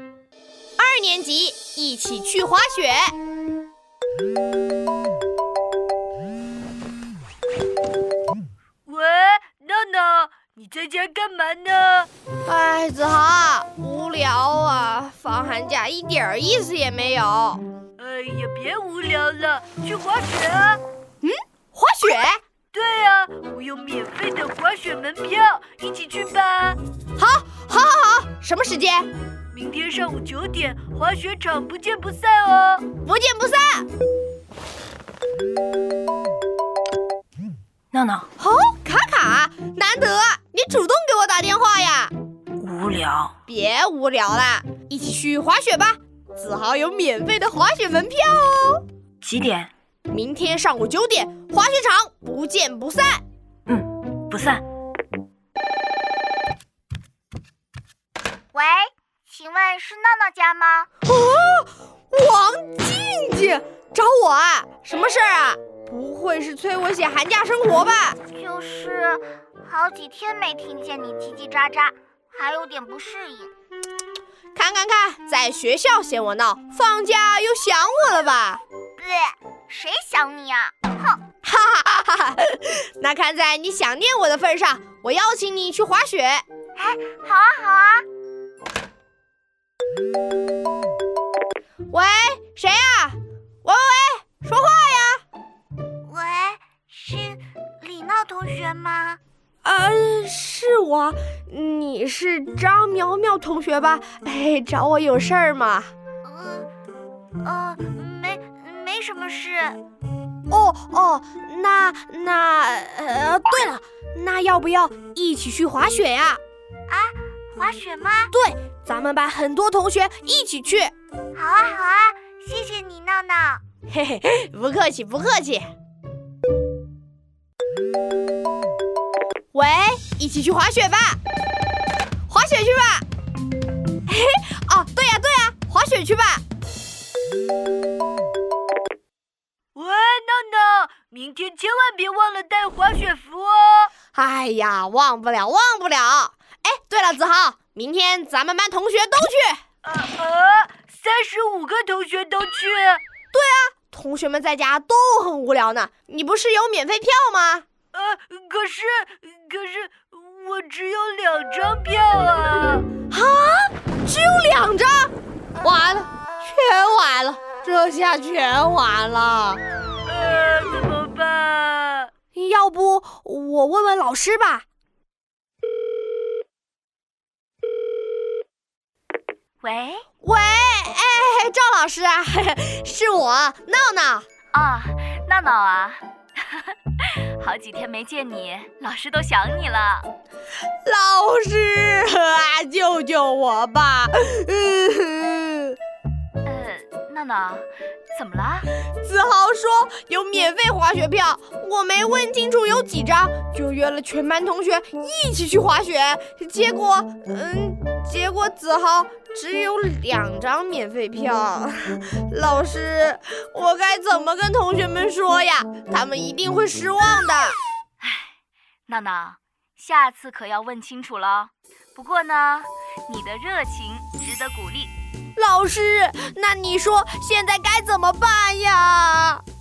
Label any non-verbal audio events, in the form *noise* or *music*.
起去滑雪。喂，闹闹，你在家干嘛呢？哎，子豪，无聊啊，放寒假一点儿意思也没有。哎呀，别无聊了，去滑雪啊！滑雪？对啊，我有免费的滑雪门票，一起去吧。好，好，好，什么时间？明天上午九点，滑雪场不见不散哦。不见不散。闹闹，哦，卡卡，难得你主动给我打电话呀！无聊。别无聊啦，一起去滑雪吧。子豪有免费的滑雪门票哦，几点？明天上午九点，滑雪场不见不散。不散。喂，请问是闹闹家吗？王静静找我啊？什么事儿啊？不会是催我写寒假生活吧？就是好几天没听见你叽叽喳喳，还有点不适应。看看看，在学校嫌我闹，放假又想我了吧？对，谁想你啊？哈哈哈！那看在你想念我的份上，我邀请你去滑雪。好啊，好啊，喂，谁呀、喂喂喂，说话呀！喂，是李闹同学吗？呃，是我，你是张苗苗同学吧？哎，找我有事儿吗？呃，呃，没，没什么事。哦哦，那那呃，对了，那要不要一起去滑雪呀、滑雪吗？咱们班很多同学一起去。好啊，好啊，谢谢你，闹闹。嘿嘿，不客气，不客气。喂，一起去滑雪吧，滑雪去吧。 *laughs* 嘿，哦，对呀、对呀、滑雪去吧。喂，闹闹，明天千万别忘了带滑雪服哦。哎呀，忘不了，忘不了。哎，对了，子豪，明天咱们班同学都去。呃呃，三十五个同学都去。同学们在家都很无聊呢，你不是有免费票吗？呃，可是可是我只有两张票啊。只有两张，完了，全完了，这下全完了。呃，怎么办？要不我问问老师吧？喂，喂，哎，赵老师啊， *laughs* 是我闹闹。啊，闹闹啊， *laughs* 好几天没见你，老师都想你了。老师啊，救救我吧！ *laughs* 嗯，呃，闹闹，怎么了？子豪说有免费滑雪票，我没问清楚有几张，就约了全班同学一起去滑雪。结果，嗯，结果子豪只有两张免费票。 *laughs* 老师，我该怎么跟同学们说呀？他们一定会失望的。闹闹，下次可要问清楚了。不过呢，你的热情值得鼓励。老师，那你说现在该怎么办呀？